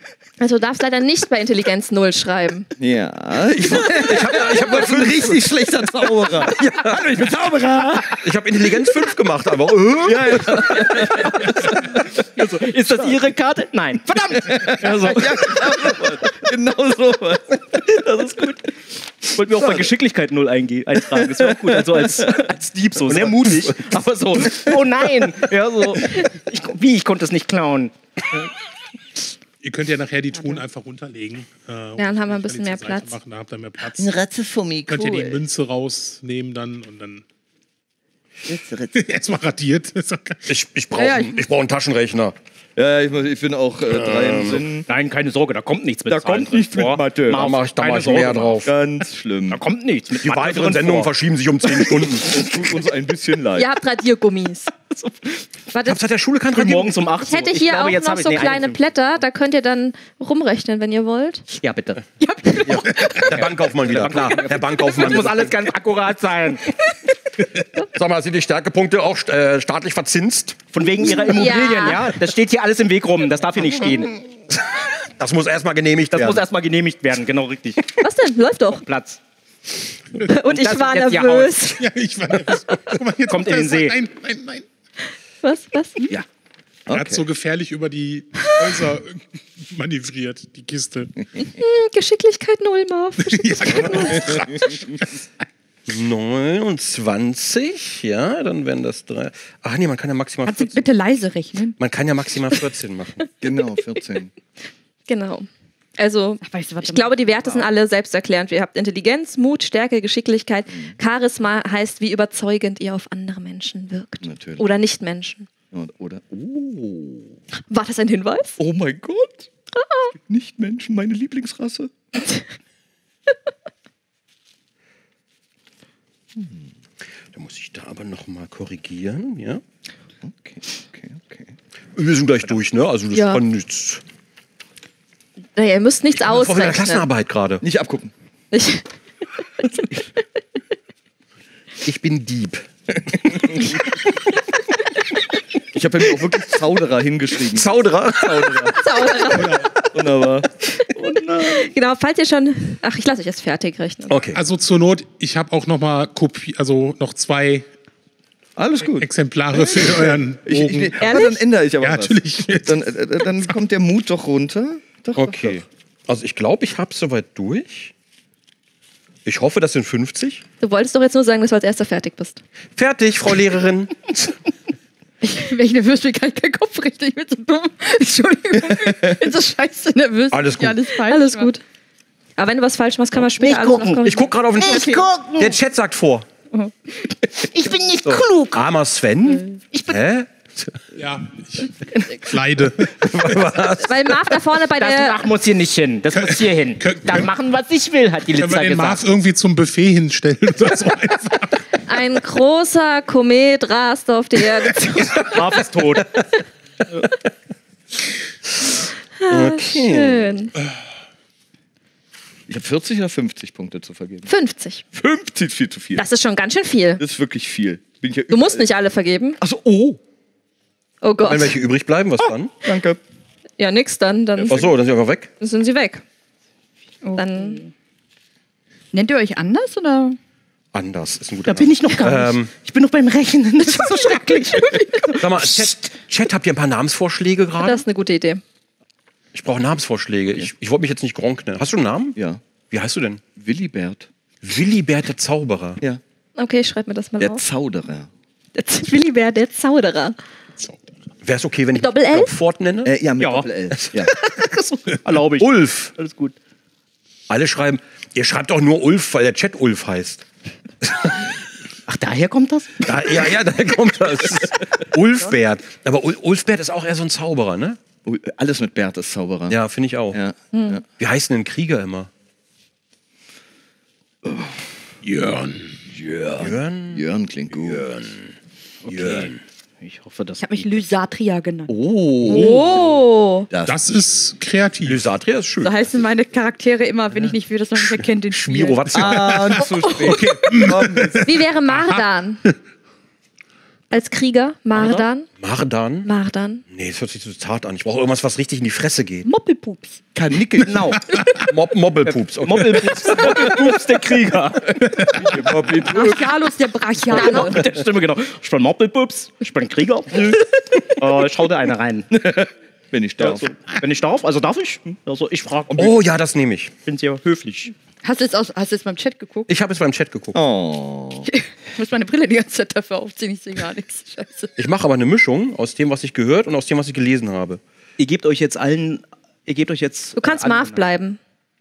Also du darfst leider nicht bei Intelligenz 0 schreiben. Ja, ich, ich habe ich hab ein richtig schlechter Zauberer. Hallo, ich bin Zauberer! Ich habe Intelligenz 5 gemacht, aber. Äh? Ja, ja. Also, ist das Ihre Karte? Nein. Verdammt! Also, genau sowas. das ist gut. Wollten wir auch bei Geschicklichkeit 0 einge- eintragen. Das wäre auch gut. Also als, als Dieb so. Sehr mutig. Aber so, oh nein! Ja, so. Ich, wie, ich konnte es nicht klauen. Ihr könnt ja nachher die Truhen einfach runterlegen. Äh, ja, dann haben wir ein bisschen mehr Platz. Machen, da habt ihr mehr Platz. Ratzefummi, Könnt ihr die Münze rausnehmen dann und dann erstmal radiert. Ist okay. Ich, ich brauche Ja, ja, ich brauch einen Taschenrechner. Ja, ich, ich bin auch äh, drei im Sinn. Nein, keine Sorge, da kommt nichts mit Da Zahlen kommt nichts mit vor. Mathe. Da mache ich, da keine mach ich Sorge, mehr Mann. drauf. Ganz schlimm. Da kommt nichts mit Die Mathe weiteren Sendungen vor. verschieben sich um 10 Stunden. Es tut uns ein bisschen leid. Ihr habt Radiergummis. Warte, Hab's seit der Schule kein Früh Radio. morgens um 8 ich hätte hier glaube, auch jetzt noch hab ich- so nee, kleine 51. Blätter, da könnt ihr dann rumrechnen, wenn ihr wollt. Ja, bitte. Der Bankkaufmann wieder, klar. Der Bankkaufmann. Das muss alles ganz akkurat sein. Sag mal, sind die Stärkepunkte auch äh, staatlich verzinst? Von wegen ihrer Immobilien, Ja. ja. Das steht hier alles im Weg rum. Das darf hier nicht stehen. Das muss erstmal genehmigt Das werden. muss erstmal genehmigt werden, genau richtig. Was denn? Läuft doch. Platz. Und ich das war nervös. Ja, ich war nervös. Guck mal, jetzt Kommt in den das- See. Nein, nein, nein. Was? Was? Ja. Er hat so gefährlich über die Häuser manövriert, die Kiste. Geschicklichkeit null, Marv. ja, genau. 29, ja, dann wären das drei. Ach nee, man kann ja maximal Kannst du 14, bitte leise rechnen? man kann ja maximal 14 machen. Genau, 14. Genau. Also, Ach, weißt du, was ich glaube, die Werte sind alle selbsterklärend. Ihr habt Intelligenz, Mut, Stärke, Geschicklichkeit. Charisma heißt, wie überzeugend ihr auf andere Menschen wirkt. Natürlich. Oder Nicht-Menschen. Oder? Oh. War das ein Hinweis? Oh mein Gott. Es gibt Nicht Menschen, meine Lieblingsrasse. Da muss ich da aber noch mal korrigieren, ja. Okay, okay, okay. Wir sind gleich durch, ne? Also das Ja. kann nichts. Naja, ihr müsst nichts wieder ausrechnen. Klassenarbeit gerade. Nicht abgucken. Ich, Ich bin Dieb. Ich habe mir auch wirklich Zauderer hingeschrieben. Zauderer. Zauberer. Wunderbar. Genau, falls ihr schon. Ach, ich lasse euch jetzt fertig rechnen. Okay. Also zur Not, ich habe auch noch mal Kopie, also noch zwei Alles gut. Exemplare für euren Ich, Bogen. ich, aber dann ändere ich aber ja, was. natürlich. Dann, äh, dann kommt der Mut doch runter. Doch, Okay. Also ich glaube, ich habe soweit durch. Ich hoffe, das sind 50. Du wolltest doch jetzt nur sagen, dass du als erster fertig bist. Fertig, Frau Lehrerin. Wenn ich nervös bin, kann ich keinen Kopf richten. Ich bin so dumm. Entschuldigung. Ich bin so scheiße nervös. Alles ich gut. Alles falsch Alles gut. Aber wenn du was falsch machst, kann man später alles noch korrigieren. Ich gucke gerade auf den Chat. Der Chat sagt vor. Ich bin nicht klug. Armer Sven. Hä? Ja, ich leide. Weil Marv da vorne bei Das der. Dach muss hier nicht hin. Das muss hier hin. Kön- Da kön- machen, was ich will, hat die Können wir Litzer den Marv gesagt. irgendwie zum Buffet hinstellen oder so einfach? Ein großer Komet rast auf die Erde. Marv ist tot. Schön. Ich habe 40 oder 50 Punkte zu vergeben. 50. 50 ist viel zu viel. Das ist schon ganz schön viel. Das ist wirklich viel. Bin ich ja Du musst nicht alle vergeben. Achso, oh. Oh Gott. Wenn welche übrig bleiben, was dann? Danke. Ja, nix dann. Dann Ach so, dann sind wir einfach weg. sind sie weg. Dann. Nennt ihr euch anders oder? Anders ist ein guter Da bin ich noch gar nicht. Ähm, Ich bin noch beim Rechnen. Das ist so schrecklich. Sag mal, Chat, Chat, habt ihr ein paar Namensvorschläge gerade? Das ist eine gute Idee. Ich brauche Namensvorschläge. Ich, ich wollte mich jetzt nicht Gronk nennen. Hast du einen Namen? Ja. Wie heißt du denn? Willibert. Willibert der Zauberer. Ja. Okay, ich schreib mir das mal Der auf. Zauderer. Der Z- Willibert, der Zauderer. Wäre es okay, wenn ich Doppel-L? Fort nenne? Äh, ja, mit Ja. Doppel-L. Ja. Erlaube ich. Ulf. Alles gut. Alle schreiben, ihr schreibt doch nur Ulf, weil der Chat Ulf heißt. Ach, daher kommt das? Da, ja, ja, da kommt das. Ulfbert. Aber Ul Ulfbert ist auch eher so ein Zauberer, ne? Alles mit Bert ist Zauberer. Ja, finde ich auch. Ja. Wie heißen denn Krieger immer? Jörn. Jörn? Jörn klingt gut. Jörn. Ich hoffe, dass. Ich habe mich Lysatria genannt. Oh. Oh. Das ist kreativ. Lysatria ist schön. So heißen meine Charaktere immer, wenn ich nicht will, dass man mich erkennt, den Spiel. Miro, was? Ah, und zu spät. Okay. Wie wäre Mardan? Als Krieger? Mardan? Mardan? Mardan. Nee, das hört sich zu zart an. Ich brauche irgendwas, was richtig in die Fresse geht. Moppelpups. Kanickel. Genau. Mob Mobbelpups. Okay. Mobbelpups, Mobbelpups, der Krieger. Brachialus, der Brachialer. Mit der Stimme, genau. Ich bin Mobbelpups, ich bin Krieger. äh, schau dir eine rein. Wenn ich darf. Also, wenn ich darf, also darf ich? Also ich frage, Oh ja, das nehme ich. ich bin sehr höflich. Hast du jetzt, aus, hast du jetzt beim Chat geguckt? Ich habe es beim Chat geguckt. Oh. Ich muss meine Brille die ganze Zeit dafür aufziehen, ich sehe gar nichts. Scheiße. Ich mache aber eine Mischung aus dem, was ich gehört und aus dem, was ich gelesen habe. Ihr gebt euch jetzt allen, ihr gebt euch jetzt. Du kannst äh, Marv bleiben.